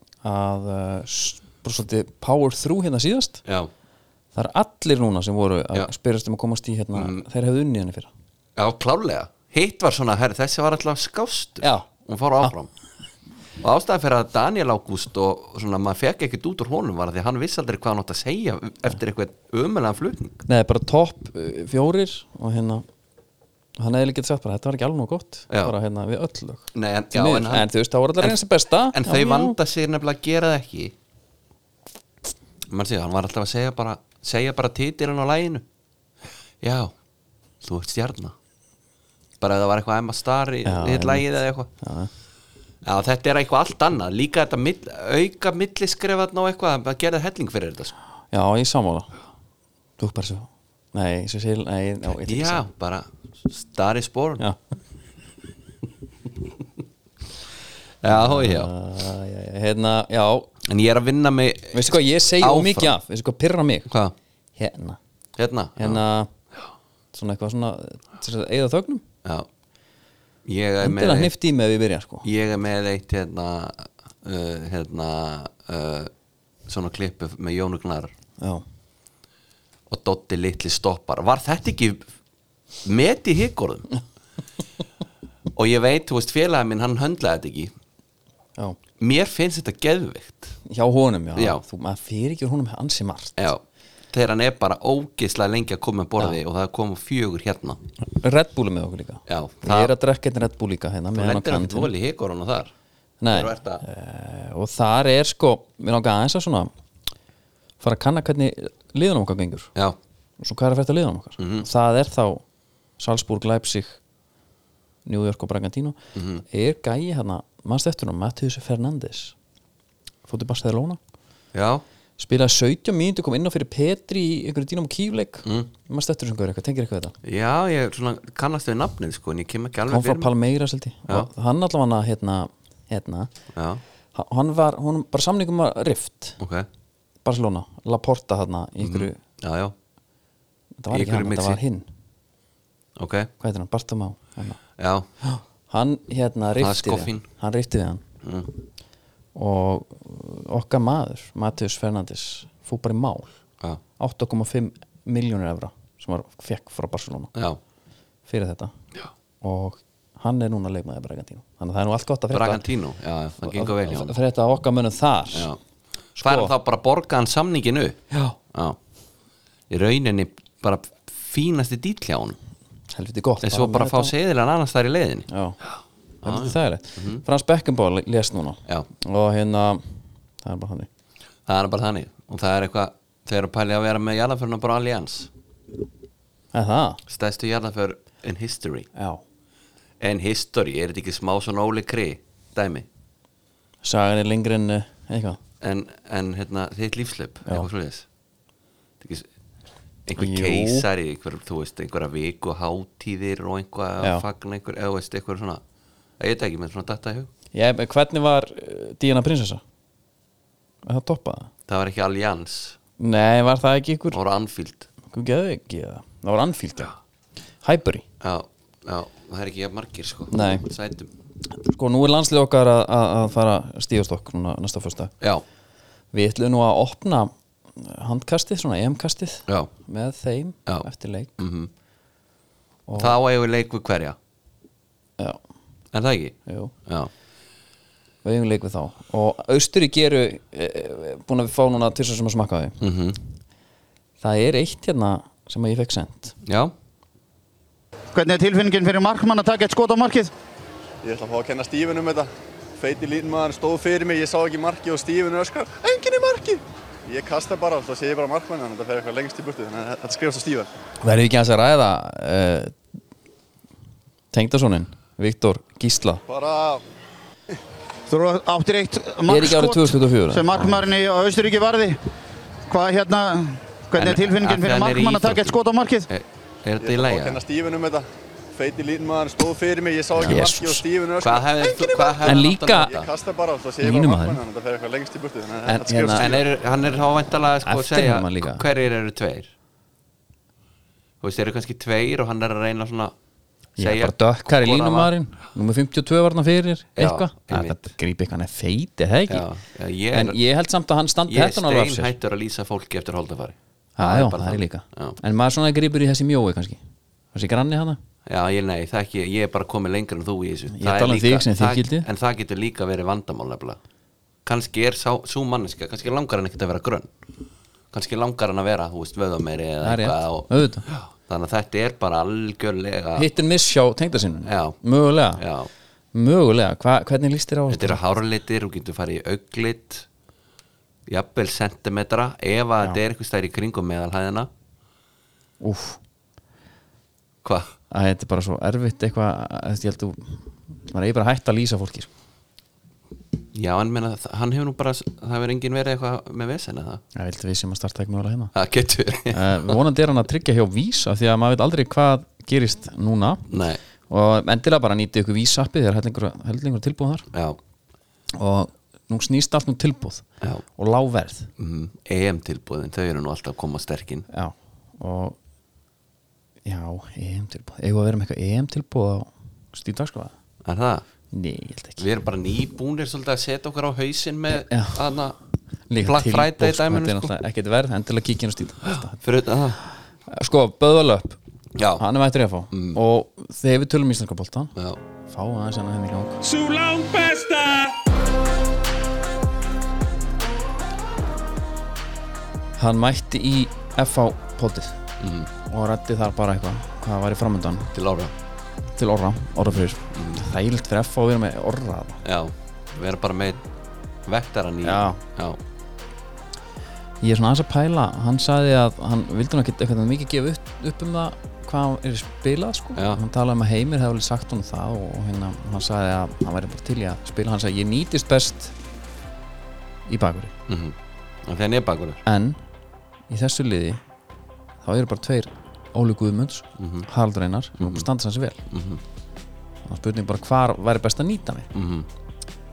að uh, s- bara svolítið power through hérna síðast já, það er allir núna sem voru að Já. Mm. spyrjast um að komast í hérna, þeir hefðu unnið henni fyrir já, klálega Hitt var svona, herri, þessi var alltaf skást Já. hún fór áfram og ástæðan fyrir að Daniel Ágúst og svona, maður fekk ekkert út úr honum var að því að hann vissi aldrei hvað hann átt að segja eftir eitthvað ömulegan flutning Nei, bara topp uh, fjórir og hérna og hann hefði líka sagt bara, þetta var ekki alveg nóg gott Já. bara hérna við öll lög Nei, en, Því miður. en, þú veist, það voru allar eins og besta En þau vanda sig nefnilega að gera það ekki Man sé, hann var alltaf að segja bara segja bara titilin á læginu Já, þú ert stjarnar bara ef það var eitthvað Emma Starr í Já, hitt lægið eða eitthvað Já. Já, þetta er eitthvað allt annað líka þetta mill, auka milliskrefað og eitthvað, það gerði helling fyrir þetta sko. Já, ég sammála Þú bara svo Nei, svo sél, nei, já, ég ætla ekki að Já, segja. bara Starr í spórun Já, Já, já, já Uh, já, já, hérna, já En ég er að vinna mig Veistu hvað, ég segi Áfram. of mikið af Veistu hvað, pyrra mig Hvað? Hérna, Hérna? hérna Svona eitthvað svona, til þess að eigða þögnum Já Ég er með Endilega hnifti í mig ef ég byrja, sko Ég er með eitt hérna uh, hérna uh, svona klippu með Jónu Gnar Já, og Dotti litli stoppar Var þetta ekki met í higgorðum? og ég veit, þú veist, félagin minn hann höndlaði þetta ekki já Mér finnst þetta geðvikt Hjá honum, já, Já. Þú, maður fyrir ekki honum ansi margt Já Þegar hann er bara ógeðslega lengi að koma að borði og það kom fjögur hérna Red Bull er með okkur líka Já, Ég það- er að drekka einn Red Bull líka hérna Þú með hann á lendir hann kantinum. tól í higgorðuna þar Nei, Þegar þú ert að- eh, og þar er sko mér langar aðeins að svona fara að kanna hvernig liðunum okkar gengur Já, og svo hvað er að fætta liðunum okkar Mhm. það er þá Salzburg, Leipzig New York og Bragantino Mhm. er gæi hérna, mannst eftir hann Matthews Fernandes fótið Barcelona já, spilaði 17 mínútur, kom inn á fyrir Petri í einhverju dýnum kýfleik Mhm. mm. mannst eftir sem gaur eitthvað, tengir eitthvað við þetta já, ég er svona kannast við nafnið sko en ég kem ekki kom alveg frá fyrir Palmeiras held ég og hann allavega hérna, hérna Já, ha- hann var, hún bara samningum var rift ok, Barcelona, La Porta hérna í ykkur, já, já þetta var Mhm. í ekki hann, einhverju þetta var mixi. hinn Ok, hvað heitir hann, Bartomá hérna. já, hann hérna er rifti við hann skoffín. Mm. hann rifti við hann og okkar maður, Matheus Fernandes fór bara í mál já, 8,5 miljónir evra sem var fekk frá Barcelona já, fyrir þetta já. og hann er núna leikmaði Bragantino þannig að það er nú allt gott að frétta Bragantino, já, það gengur vel hjá honum. frétta af okkar mönnum þar Já, Sko- það er þá bara að borga hann samninginu Já. Já, í rauninni bara fínasti dýll hjá hann helviti gott en svo bara með fá þetta. seðilan annars þar í leiðinni Já, helviti þægilegt Mhm. Frans Beckenbauer lést núna já, og hérna, það er bara þannig það er bara þannig og það er eitthvað, þeir eru að pæli að vera með jarðaförna bara allians, Er það? stæðstu jarðaför in history, Já in history er þetta ekki smá svona óli kri, dæmi Sagan er lengri en eh, eitthvað en, en hérna, þitt lífslaup eitthvað svoleiðis Þetta ekki s- einhver Jú. keisari, einhver, þú veist, einhverja viku hátíðir og Já. einhvað að fagna einhver, eða þú veist, einhver svona ég veit ekki, menn svona datta í hug Ég, hvernig var eh, Díana prinsessa? Er það toppaða? það var ekki Allianz, Nei, var það ekki ykkur það voru Anfield Hvað geðu ekki það? Það var Anfield Hæburi já, já, það er ekki jafn margir sko Nei. sætum, Sko, nú er landslið okkar að, að, að fara stíðastokk núna næsta fyrsta já, Við ætlum nú að opna eh, handkastið, svona EM-kastið já með þeim Já. eftir leik mm -hmm. Og- þá eigum við leik við hverja Já, er það ekki? jú já, Við eigum leik við þá Og Austuríki eru e, e, búin að fá núna tvisar sem að smakka á því mm Það er eitt hérna sem að ég fekk sendt já Hvernig er tilfinningin fyrir markmann að taka eitt skot á markið? Ég ætla að fá að kenna Stífin um þetta. Feiti línmaður stóð fyrir mig, ég sá ekki markið og Stífin öskar, enginn er markið! Ég kasta bara, þá sé ég bara markmann, þannig að þetta fer eitthvað lengst í burtu, þannig að þetta skrifast á Stífin. Verður ekki aðeins að ræða uh, Tengdasónin, Viktor Gísla Bara, Þú áttir eitt Er ekki árið markskot 2024? sem markmann í Austuríki varði. Hvað hérna, En- hvernig er tilfinningin af því fyrir hann er í markmann að taka eitt skot á markið? er, er þetta í ég ætla að fá að lægja? kenna Stífin um þetta. Feiti línmaður stóð fyrir mig, ég sá ekki Jesus. markið og Stífin öskar, Hvað hefði, hvað hefði En hann líka- átt að nota? Ég kasta bara, þá sé ég bara Línumaður. markmann, þannig að þetta fer eitthvað lengst í burtu, þannig að En þetta skrifast á hérna- Stífin. En er, hann er þá vantalega sko, að Eftir segja hann líka. hverjir eru tveir Þú veist, eru kannski tveir og hann er að reyna svona Ég er bara dökkar í hvor það var. línumarinn Númer 52 var hann fyrir Já, Eitthvað Það einmitt. þetta grípi eitthvað hann er feiti, er það ekki? Já, já, ég En er, ég held samt að hann standi ég er þetta nála af sér steinhættur að lýsa fólki eftir holdafari Já, já, bara það er þannig. líka Já, En maður svona grípur í þessi mjói kannski Þessi granni hana já ég, nei, það ekki, ég er bara komið lengur en þú í þessu Ég Það er tala um líka- þig sem það- þykildi. En það getur líka verið vandamál nefnilega Kannski er sá, svo manneska, kannski langar hann ekkert að vera grönn Kannski langar hann að vera, þú veist, vöðameiri eða Það er eitthvað rétt, og, auðvitað Já, Þannig að þetta er bara algjörlega Hitt en miss hjá tengdasinnun Já. Mögulega Já Mögulega, Hva, hvernig líst þér á Þetta eru háralitir, þú getur farið í auglit jafnvel sentimetra ef að þetta er eitthvað stær í kringum meðalhæðina Úf, Hvað? að þetta er bara svo erfitt eitthvað að- Ég held að maður eigi bara að hætta að lýsa fólki sko. Já, hann meina, þa- hann hefur nú bara það hefur enginn verið eitthvað með vesen eða það Það vildi við sem að starta ekki mögulega hérna Það getur uh, Vonandi er hann að tryggja hjá vísa Því að maður veit aldrei hvað gerist núna Nei, Og endilega bara nýtið ykkur vísappi Þegar heldingur tilbúð þar já, Og nú snýst allt um tilbúð já Og láverð mm, EM tilbúðin, þau eru nú alltaf að koma sterkin Já, og Já, EM tilbúð Eigum við að vera með eitthvað EM tilbúð á stíðdagskofa? Er það? Nei, ég held ekki Við erum bara nýbúnir svolítið að setja okkur á hausinn með Já. hana Líka Black tilboð, Friday sko, Þetta dæminu er sko. náttúrulega ekkert verð, endilega kíkja inn á stíð Fyrir utan það Sko, Böðvalöp, Já, hann er mættur í að fá Mm. Og þegar við tölum íslenska boltan já Fá aðeins hann að henni í gang Sú langt besta hann mætti í FH potið og rætti þar bara eitthvað hvað var í framöndan Til ára til orra, orra fyrir þægilt fyrir FH að vera með orra þarna. Já, við erum bara með vektaran í Já. já. ég er svona aðeins að pæla, hann sagði að hann vildi hann ekki eitthvað mikið gefa upp, upp um það hvað hann er spilað sko Já. hann talaði um að Heimir hefði alveg sagt hann það og hérna, hann sagði að hann væri bara til í að spila hann sagði ég nýtist best í bakveri mm En þegar nefnbakur en í þessu liði þá eru bara tveir Óli Guðmunds, mm -hmm. Haraldur Einar mm -hmm. og standa hans vel mm -hmm. og spurning bara hvar væri best að nýta mig mm